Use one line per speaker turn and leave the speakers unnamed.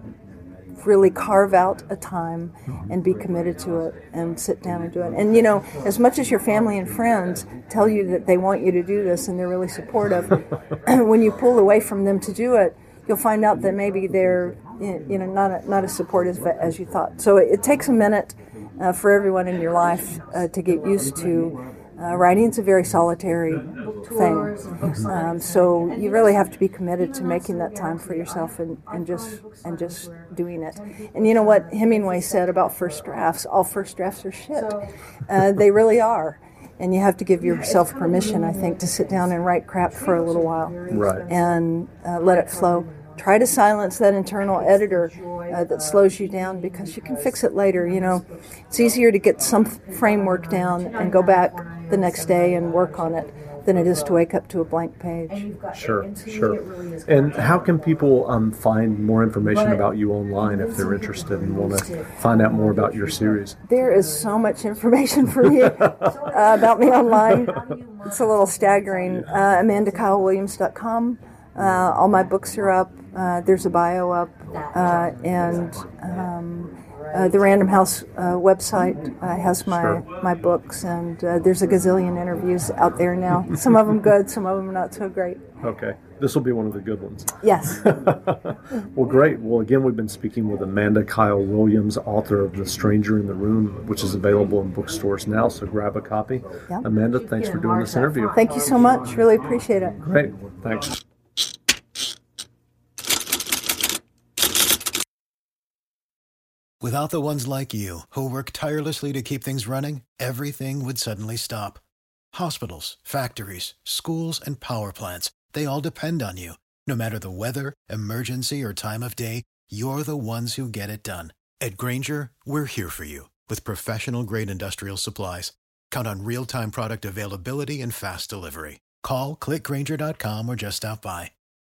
really carve out a time and be committed to it and sit down and do it. And you know as much as your family and friends tell you that they want you to do this and they're really supportive when you pull away from them to do it you'll find out that maybe they're you know not not as supportive as you thought. So it, it takes a minute uh, for everyone in your life uh, to get used to uh, writing's a very solitary thing. Um, so you really have to be committed to making that time for yourself and, and just and just doing it. And you know what Hemingway said about first drafts? All first drafts are shit. Uh, they really are. And you have to give yourself permission, I think, to sit down and write crap for a little while
Right.
and uh, let it flow. Try to silence that internal editor uh, that slows you down because you can fix it later. You know, it's easier to get some framework down and go back the next day and work on it than it is to wake up to a blank page.
Sure,
and to me,
sure.
really
And how can people um, find more information about you online if they're interested and want to find out more about your series?
There is so much information for me uh, about me online. It's a little staggering. Uh, AmandaKyleWilliams.com. Uh, all my books are up. Uh, there's a bio up, uh, and um, uh, the Random House uh, website uh, has my
Sure.
my books, and uh, there's a gazillion interviews out there now. Some of them good, some of them not so great.
Okay, this will be one of the good ones.
Yes.
Well, great. Well, again, we've been speaking with Amanda Kyle Williams, author of The Stranger in the Room, which is available in bookstores now, so grab a copy.
Yeah.
Amanda, thanks for doing this interview.
Thank you so much. Really appreciate it.
Great. Thanks.
Without the ones like you, who work tirelessly to keep things running, everything would suddenly stop. Hospitals, factories, schools, and power plants, they all depend on you. No matter the weather, emergency, or time of day, you're the ones who get it done. At Grainger, we're here for you with professional grade industrial supplies. Count on real time product availability and fast delivery. Call clickgrainger.com or just stop by.